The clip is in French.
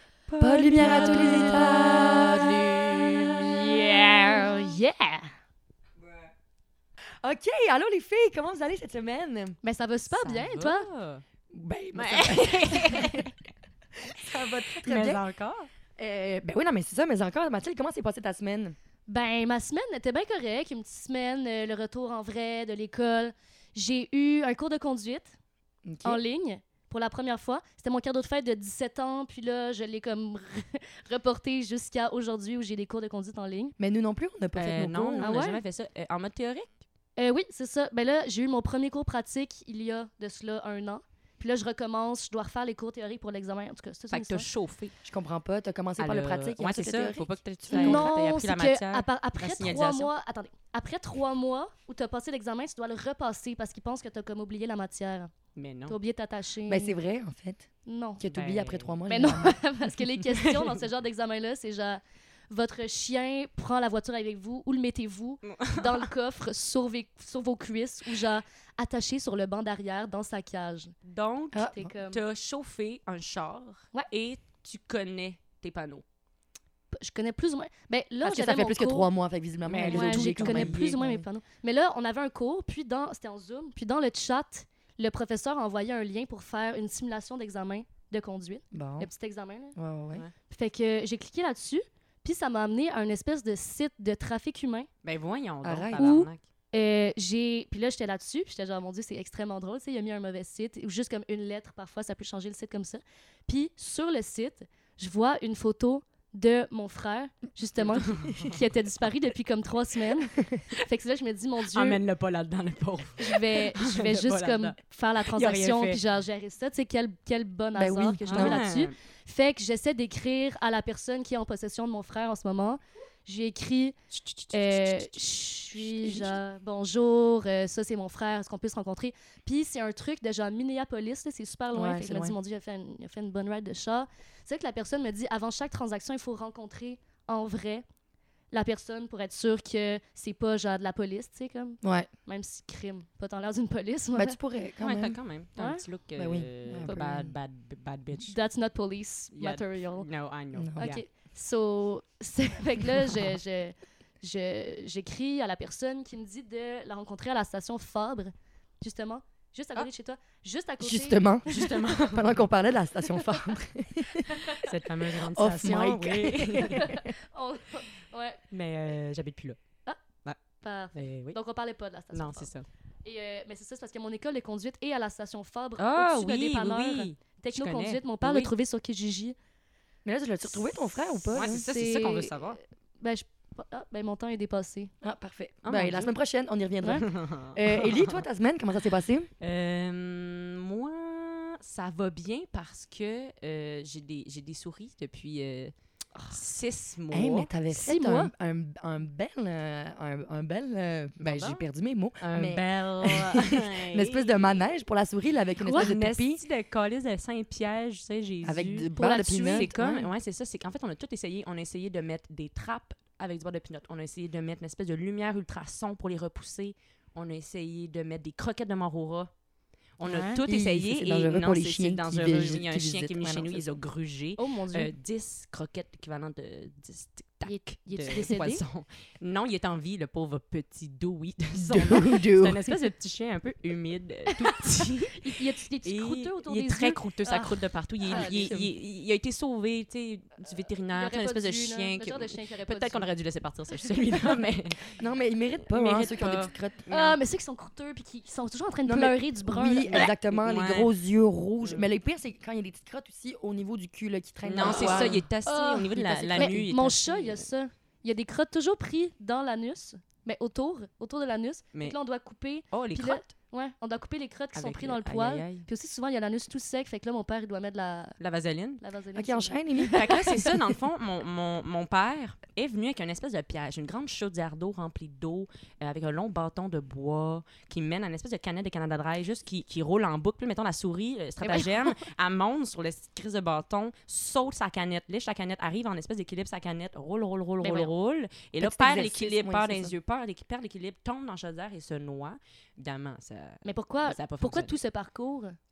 Pas de lumière à tous les étages. Lumière. Yeah. Ok, allô les filles, comment vous allez cette semaine? Ben, ça va super Ça bien, va? toi? Ben, moi, Ouais. ça, ça va très, très Mais bien. encore? Euh, ben oui, non, mais c'est ça, mais encore, Mathilde, comment s'est passée ta semaine? Ben, ma semaine était bien correcte. Une petite semaine, euh, le retour en vrai de l'école. J'ai eu un cours de conduite Ok. en ligne pour la première fois. C'était mon cadeau de fête de 17 ans. Puis là, je l'ai comme reporté jusqu'à aujourd'hui où j'ai des cours de conduite en ligne. Mais nous non plus, on n'a pas fait Euh, non, nos on cours. hein. Ah n'a ouais? jamais fait ça. Euh, en mode théorique? Euh, oui, c'est ça. Ben là, j'ai eu mon premier cours pratique il y a de cela un an. Puis là, je recommence. Je dois refaire les cours théoriques pour l'examen. En tout cas, c'est Fait une que t'as histoire. chauffé. Je comprends pas, t'as commencé par Elle le a- pratique. et Ouais, c'est ensuite le ça. théorique. Faut pas que t'aies- tu fasses t'aies Non, appris c'est la que matière. à par- après trois signalisation. mois, attendez, après trois mois où tu as passé l'examen, tu dois le repasser parce qu'ils pensent que tu as comme oublié la matière. Mais Tu as non. oublié de t'attacher. Ben c'est vrai, en fait, Non. que t'oublies Ben- après trois mois. Mais non, généralement. parce que les questions dans ce genre d'examen-là, c'est genre votre chien prend la voiture avec vous, où le mettez-vous Dans le coffre, sur, vi- sur vos cuisses ou genre attaché sur le banc d'arrière dans sa cage. Donc, Ah, T'es comme. t'as chauffé un char Ouais. et tu connais tes panneaux. Je connais plus ou moins. Ben là, Parce que j'avais ça fait mon plus que cours. trois mois, fait que visiblement, Mais elle les ouais, a je obligés quand connais même. plus ou moins mes Ouais. panneaux. Mais là, on avait un cours, puis dans, c'était en Zoom, puis dans le chat, le professeur a envoyé un lien pour faire une simulation d'examen de conduite, Bon. le petit examen. Là. Ouais, ouais, ouais. Fait que j'ai cliqué là-dessus, puis ça m'a amené à une espèce de site de trafic humain. Ben voyons donc, Arrête. tabarnak. Euh, j'ai puis là j'étais là-dessus puis j'étais genre mon dieu c'est extrêmement drôle tu sais il a mis un mauvais site ou juste comme une lettre parfois ça peut changer le site comme ça puis sur le site je vois une photo de mon frère justement qui, qui était disparu depuis comme trois semaines fait que c'est là que je me dis mon dieu Emmène-le pas là-dedans, le pauvre. je vais, je vais Pas juste comme là-dedans. faire la rien transaction fait. puis genre gérer ça. Tu sais, quel, quel bon Ben hasard oui. que je Ah. tombe là-dessus. Fait que j'essaie d'écrire à la personne qui est en possession de mon frère en ce moment. J'ai écrit euh, Je suis genre bonjour, euh, ça c'est mon frère, est-ce qu'on peut se rencontrer? Puis c'est un truc de genre Minneapolis, là, c'est super loin. Ouais, fait que c'est je me dis, loin. mon Dieu, il a fait une, il a fait une bonne ride de chat. C'est que la personne me dit avant chaque transaction, il faut rencontrer en vrai la personne pour être sûr que c'est pas genre de la police, tu sais, comme Ouais. même si crime, pas tant l'air d'une police. moi. Ben tu pourrais quand Ouais, t'as même. quand même. T'as un Ouais. petit look Ben oui, euh, un peu. bad, bad, bad bitch. That's not police Yeah. material. No, I know. Non. OK. Yeah. So, c'est- fait que là, je, je, je- j'écris à la personne qui me dit de la rencontrer à la station Fabre, justement, juste à Ah. côté de chez toi, juste à côté. Justement, Justement, pendant qu'on parlait de la station Fabre. cette fameuse grande Off station, oui. On- ouais, Mais euh, j'habite plus là. parfait. Mais oui. Donc, on parlait pas de la station Non, Fabre. c'est ça. Et, euh, mais c'est ça, c'est parce que mon école de conduite est à la station Fabre, Ah au-dessus d'un oui, dépanneur. oui. Techno-conduite, mon père l'a Oui. trouvé sur Kijiji. Mais là, tu l'as-tu retrouvé ton frère ou pas? Ouais, là? c'est ça, c'est ça qu'on veut savoir. Ben, je- ah, ben, mon temps est dépassé. Ah, parfait. Oh, ben, mon la Dieu. semaine prochaine, on y reviendra. Euh, Ellie, toi, ta semaine, comment ça s'est passé? Euh, moi, ça va bien parce que euh, j'ai des, j'ai des souris depuis euh, six mois. Ah. Hey, mais t'avais six fait mois. un, un, un bel. euh, un, un bel euh, ben, Pardon? j'ai perdu mes mots. un mais- bel... Une espèce de manège pour la souris, là, avec une Quoi? espèce Une de tapis. espèce de calice de Saint-Pierre, je sais, Jésus. Avec du Pour beurre la de tuer, peanut. C'est comme... Ouais, ouais. c'est ça. C'est qu'en fait, on a tout essayé. On a essayé de mettre des trappes avec du beurre de pinot. On a essayé de mettre une espèce de lumière ultrason pour les repousser. On a essayé de mettre des croquettes de Marora. On a Hein? tout Hi, essayé. c'est et dangereux non, pour les c'est- chiens c'est qui dangereux. végé- Il y a un qui chien qui est venu visitent. chez Ouais, nous, non, ils ont grugé. Oh mon Dieu. Euh, 10 croquettes équivalent de 10 Il est- tic-tac il est-tu de décédé? poisson. Non, il est en vie, le pauvre petit Dewey de son nom. C'est Doudou. un espèce de petit chien un peu humide, euh, tout petit. Il il y a des Et petits croûteux autour il des est très yeux? croûteux, ça Ah. croûte de partout. Il, est- Ah, il est- les il est- il a été sauvé tu sais, du Il vétérinaire. aurait C'est un pas Ah, espèce de dû, là. chien. Le qui- genre de chien qui aurait pas Peut-être dû. qu'on aurait dû laisser partir ce- celui-là, mais... Non, mais ils méritent pas, Méritent hein, ceux qui ont des pas. petites crottes. Ah, mais ceux qui sont croûteux puis qui sont toujours en train de Non, mais- pleurer du brun. Oui, là. exactement, les Ouais. gros yeux rouges. Mm. Mais le pire, c'est quand il y a des petites crottes aussi au niveau du cul là, qui traînent. dans Non, le c'est poil. ça, il est assis Ah, au niveau de il est la, assis. la Mais nuit. il est mon assis, chat, il y a euh, ça. Il y a des crottes toujours prises dans l'anus, mais autour, autour de l'anus. Mais- Puis là, on doit couper. Oh, les Puis là, crottes Ouais, on doit couper les crottes qui sont Avec prises le- dans le aïe, poil. aïe, aïe. Puis aussi, souvent, il y a l'anus tout sec. Fait que là, mon père, il doit mettre de la, La vaseline la vaseline. Ok, sur- enchaîne, Émilie. Fait que là, c'est ça, dans le fond, mon, mon, mon père est venu avec une espèce de piège, une grande chaudière d'eau remplie d'eau, euh, avec un long bâton de bois qui mène à une espèce de canette de Canada Dry, juste qui, qui roule en boucle. Puis là, mettons la souris, euh, stratagème, elle monte sur le crise de bâton, saute sa canette, lèche sa canette, arrive en espèce d'équilibre sa canette, roule, roule, roule, Ben roule, voyons. roule. Et là, Petit perd exercice, l'équilibre, oui, perd c'est les ça. yeux, perd l'équi- perd l'équilibre, tombe dans la chaudière et se noie. Évidemment, ça. Mais pourquoi, Ça a pas pourquoi fonctionné. tout ce parcours